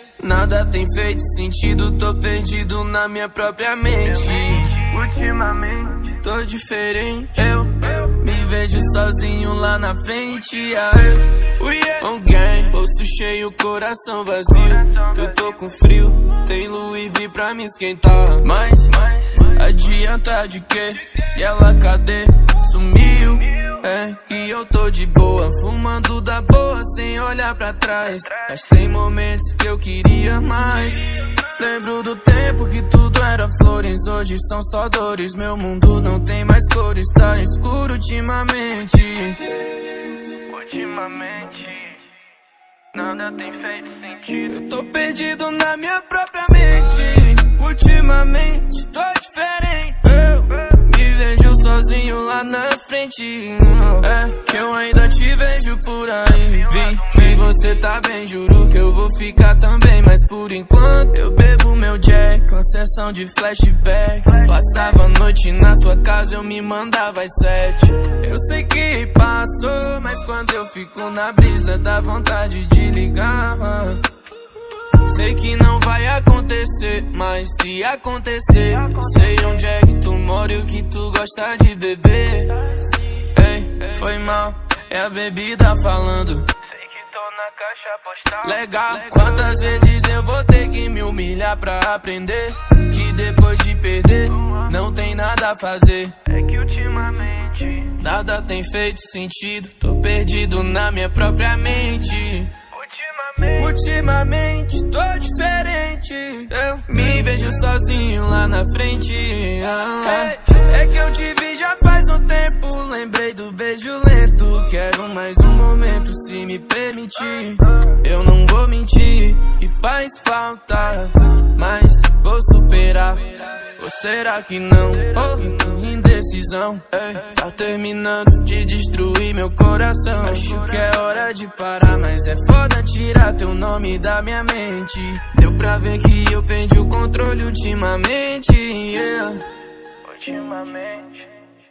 nada tem feito sentido, tô perdido na minha própria mente. Ultimamente, tô diferente. Eu, me vejo sozinho lá na frente. Um gang, bolso cheio, coração vazio. Eu tô com frio, tem Louis V pra me esquentar. Mas, adianta de quê? E ela cadê? Sumiu. É que eu tô de boa, fumando da boa sem olhar pra trás. Mas tem momentos que eu queria mais. Lembro do tempo que tudo era flores, hoje são só dores. Meu mundo não tem mais cores, tá escuro ultimamente. Ultimamente, nada tem feito sentido. Eu tô perdido na minha própria mente. Ultimamente, É que eu ainda te vejo por aí. Vi que você tá bem, juro que eu vou ficar também. Mas por enquanto eu bebo meu jack com sessão de flashback. Passava a noite na sua casa, eu me mandava às sete. Eu sei que passou, mas quando eu fico na brisa, dá vontade de ligar. Sei que não vai acontecer, mas se acontecer, sei onde é que tu mora e o que tu gosta de beber. Mal, é a bebida falando. Sei que tô na caixa postal. Legal, quantas vezes eu vou ter que me humilhar pra aprender que depois de perder não tem nada a fazer. É que ultimamente, Nada tem feito sentido, tô perdido na minha própria mente. ultimamente, tô diferente. Eu me vejo sozinho lá na frente. Ah, é que eu te vi já faz um tempo. Lembrei do beijo lento. Quero mais um momento, se me permitir. Eu não vou mentir, e faz falta. Mas vou superar. Ou será que não? Oh, indecisão. Ei, tá terminando de destruir meu coração. Acho que é hora de parar, mas é foda tirar teu nome da minha mente. Deu pra ver que eu perdi o controle ultimamente. Yeah. ultimamente,